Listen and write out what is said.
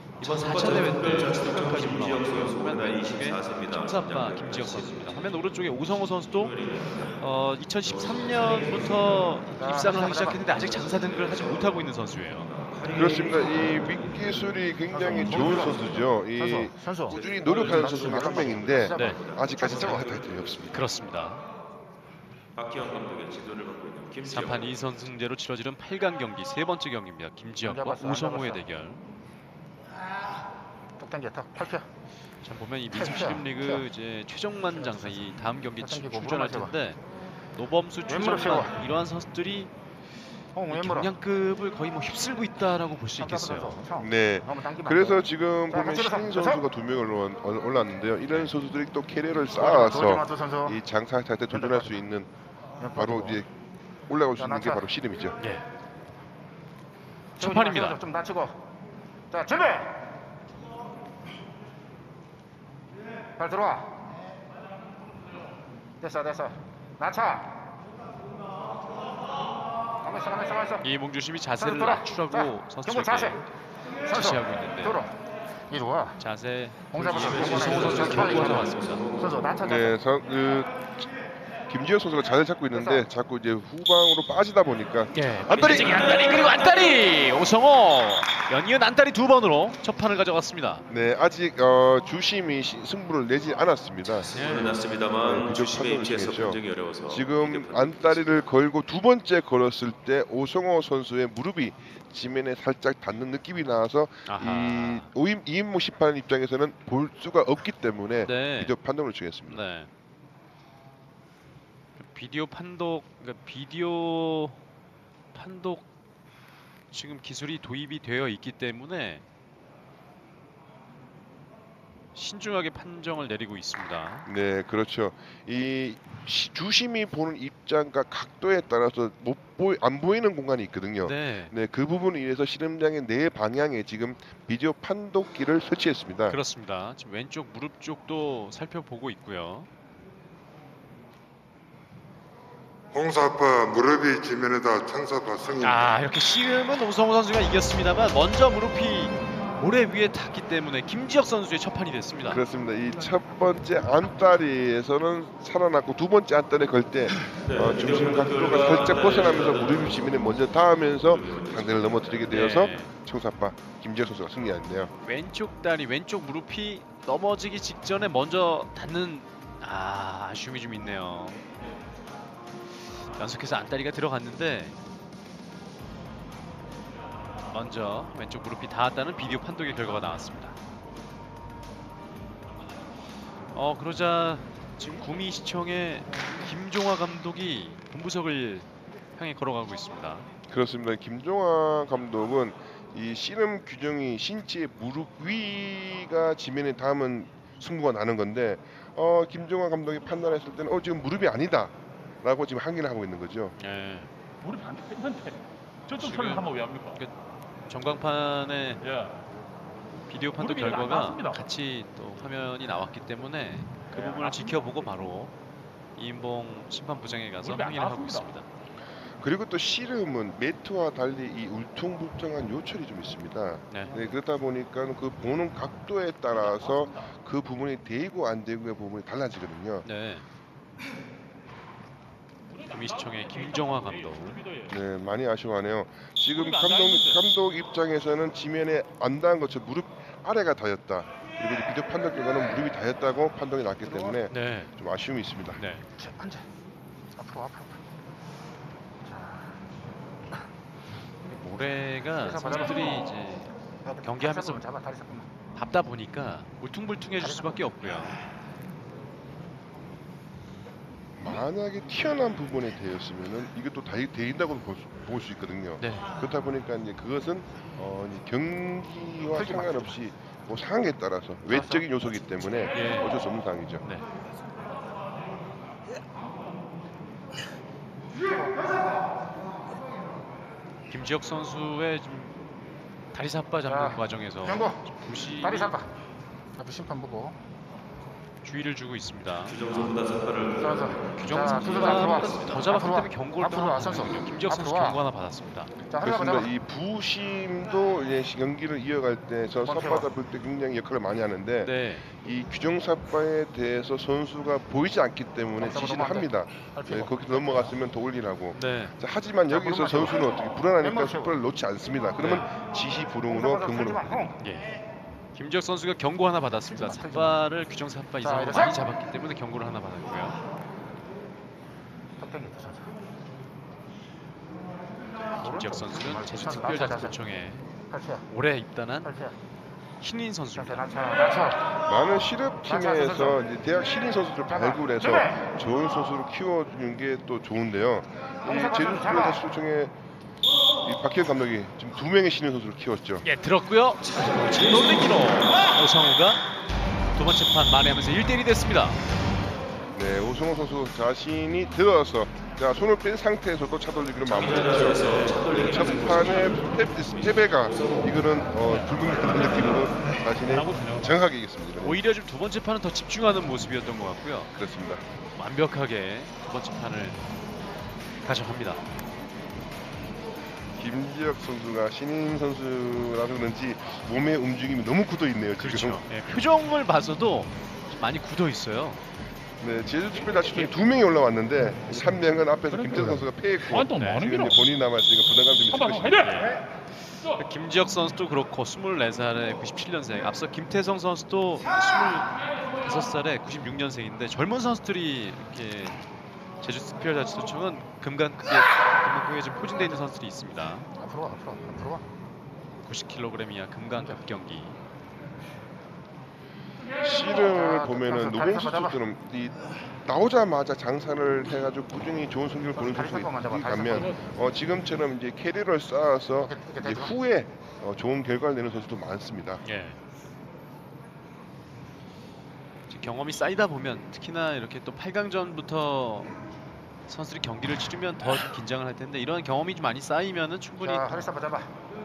이번 4차 대회 때 결승까지 올라왔고요. 화면 왼쪽에 청사빠 김지혁 선수입니다. 화면 오른쪽에 오성호 선수도 어, 2013년부터 입상을 하기 시작했는데 아직 장사 등극을 하지 못하고 있는 선수예요. 그렇습니다. 이 윗기술이 굉장히 좋은 선수죠. 이 선수, 선수. 꾸준히 노력하는 선수 중에 한 명인데 네. 아직까지 장사 타이틀이 없습니다. 그렇습니다. 박기영 감독의 지도를 받고 있는 김지영 3판 2선 승제로 치러지는 8강 경기 세 번째 경기입니다. 김지혁과 오성호의 대결. 턱 팔펴 참 보면 이 민속 씨름 리그 이제 최정만 장사 이 다음 경기 출- 출전할 텐데 노범수, 최정만 이러한 선수들이 어 경량급을 거의 뭐 휩쓸고 있다라고 볼 수 있겠어요. 네. 당기면 그래서. 지금 자, 보면 신인. 선수가 두 명 올라- 올랐는데요. 이런 선수들이 또 캐리어를 조지마, 쌓아서 이 장사 타이틀 도전할 수 있는 바로 이제 올라올 수 있는 게 바로 씨름이죠. 예. 조지마, 첫 판입니다. 선수 좀 낮추고 자 준비 발 들어와. 됐어 됐어. 낮춰. 가만 있어 가만 있어 가만 있어. 이몽주 심이 자세를 돌아. 낮추라고 자, 경고 선수들에게 자세. 선수 지시하고 있는데. 들어 이리 와. 자세. 공사부터 이후에 경고는 오성호 선수가 빨리 경고하러 가자. 왔습니다. 선수 낮춰 네, 서, 그 김지혁 선수가 자세 잡고 있는데 자꾸 이제 후방으로 빠지다 보니까 예, 안다리! 안다리 그리고 안다리 오성호 연이은 안다리 두 번으로 첫 판을 가져갔습니다. 네 아직 어, 주심이 시- 승부를 내지 않았습니다. 승부는 네, 났습니다만 그쪽 주심의 입지에서. 굉장히 어려워서 지금 안다리를 걸고 두 번째 걸었을 때 오성호 선수의 무릎이 지면에 살짝 닿는 느낌이 나와서 아하. 이 5인 2인무 심판 입장에서는 볼 수가 없기 때문에 네. 비디오 판독을 중요했습니다. 네. 비디오 판독, 그러니까 비디오 판독 지금 기술이 도입이 되어 있기 때문에 신중하게 판정을 내리고 있습니다. 네, 그렇죠. 이 시- 주심이 보는 입장과 각도에 따라서 못 보이 안 보이는 공간이 있거든요. 네, 네, 그 부분을 위해서 씨름장의 네 방향에 지금 비디오 판독기를 설치했습니다. 그렇습니다. 지금 왼쪽 무릎 쪽도 살펴보고 있고요. 홍사파 무릎이 지면에다 청사파 승인. 아 이렇게 씨름은 오성호 선수가 이겼습니다만 먼저 무릎이 모래 위에 닿기 때문에 김지혁 선수의 첫 판이 됐습니다. 그렇습니다. 이 첫 번째 안다리에서는 살아났고 두 번째 안다리 걸때 네, 어, 중심 각도가 살짝 벗어나면서 무릎이 지면에 먼저 닿으면서 상대를 넘어뜨리게 되어서 네. 청사파 김지혁 선수가 승리했네요. 왼쪽 다리, 왼쪽 무릎이 넘어지기 직전에 먼저 닿는 아 아쉬움이 좀 있네요. 연속해서 안다리가 들어갔는데 먼저 왼쪽 무릎이 닿았다는 비디오 판독의 결과가 나왔습니다. 어 그러자 지금 구미 시청의 김종화 감독이 본부석을 향해 걸어가고 있습니다. 그렇습니다. 김종환 감독은 이 씨름 규정이 신체 무릎 위가 지면에 닿으면 승부가 나는 건데 어, 김종환 감독이 판단했을 때는 어 지금 무릎이 아니다 라고 지금 항의를 하고 있는 거죠. 예, 우리 안 했는데 저쪽 지금- 하면 왜 합니까? 전광판에 예. 비디오 판독 무릎이 안 결과가 나왔습니다. 같이 또 화면이 나왔기 때문에 그 네, 부분을 맞습니다. 지켜보고 바로 이인봉 심판부장에 가서 무릎이 안 항의를 하고 나왔습니다. 있습니다. 그리고 또 씨름은 매트와 달리 이 울퉁불퉁한 요철이 좀 있습니다. 네. 네, 그렇다 보니까 그 보는 각도에 따라서 그 부분이 대고 안 대고의 부분이 달라지거든요. 네. 구미시청의 김정화 감독. 네, 많이 아쉬워하네요. 지금 감독. 감독 입장에서는 지면에 안 닿은 것처럼 무릎 아래가 닿였다. 그리고 비디오 판독 결과는 무릎이 닿였다고 판독이 났기 때문에 네. 좀 아쉬움이 있습니다. 네. 자, 앉아 앞으로 앞으로 모래가 선수들이. 이제 자, 경기하면서 밟다 보니까 울퉁불퉁해질 수밖에 없고요. 만약에 튀어나온 부분에 대했으면은 이것도 다 대인다고 볼 수 있거든요. 네. 그렇다 보니까 이제 그것은 어, 이제 경기와 상관없이 뭐 상황에 따라서 외적인 요소이기 때문에 예. 어쩔 수 없는 상황이죠. 네. 김지혁 선수의 좀 다리 사빠 잡는 자, 과정에서. 부시 다리 잡아. 앞에 심판 보고. 주의를 주고 있습니다. 규정선보다 선발을 자, 규정 자, 선수가. 더 잡았기. 때문에 경고를 앞으로 와, 당한 선수. 거거든요. 김지혁 선수 앞으로 와. 경고 하나 받았습니다. 자, 하나 그렇습니다. 이 부심도 이제 경기를 이어갈 때저 먼저 삿바 잡을 때 굉장히 역할을 많이 하는데 네. 이 규정 삿바에 대해서 선수가 보이지 않기 때문에 지시를 합니다. 네, 거기서 넘어갔으면 더 올리라고. 네. 자, 하지만 자, 여기서 선수는. 어떻게 불안하니까 왼발 숯발을 놓지 않습니다. 그러면 지시 불응으로 경고를 예. 김지혁 선수가 경고 하나 받았습니다. 삿발을 규정 삿바 이상으로. 많이 잡았기 때문에 경고를 하나 받았고요. 김지혁 선수는. 제주 탈취야. 올해 입단한. 신인 자, 선수입니다. 많은 실업팀에서 이제 대학 신인 선수를 잡아. 발굴해서 잡아. 좋은 선수를 키워주는 게 또 좋은데요. 이 제주 잡아. 특별자치도청에 이 박희영 감독이 지금 두 명의 신인 선수를 키웠죠. 예, 들었고요. 놀래기로 오성우가 두 번째 판 만회하면서 1대1이 됐습니다. 네, 오승호 선수 자신이 들어서 자 손을 뺀 상태에서도 차돌리기로 마무리했죠. 첫 판의 패- 패배가 이거는 어, 불금이라는 느낌으로 자신의 정확하게 이겼습니다. 오히려 좀 두 번째 판은 더 집중하는 모습이었던 것 같고요. 그렇습니다. 완벽하게 두 번째 판을 가져갑니다. 김지혁 선수가 신인 선수라서 그런지 몸의 움직임이 너무 굳어 있네요. 지금. 예, 표정을 봐서도 많이 굳어 있어요. 네, 제주특별자치도에 두 명이 올라왔는데 한 명은 앞에서 김태현 선수가 패했고 많은 지금. 이제 본인 남았으니까 부담감 좀 있을 것입니다. 해야 김지혁 선수도 그렇고 24살에 97년생 앞서 김태성 선수도 25살에 96년생인데 젊은 선수들이 이렇게 제주특별자치도청은 금강 크게 금강크게 지금 포진되어 있는 선수들이 있습니다. 앞으로 와, 앞으로 와, 앞으로 와. 90kg 이하 금강급 경기. 아, 보면은 노봉수. 선수처럼 이 나오자마자 장사를 해가지고 꾸준히 좋은 성적을 보는 다리 선수가 다리 있다면 어, 지금처럼 이제 캐리어를 쌓아서 이렇게, 이렇게 이제. 후에 어, 좋은 결과를 내는 선수도 많습니다. 예. 이제 경험이 쌓이다 보면 특히나 이렇게 또 8강전부터 선수들이 경기를 치르면 더 긴장을 할 텐데 이런 경험이 좀 많이 쌓이면은 충분히 자.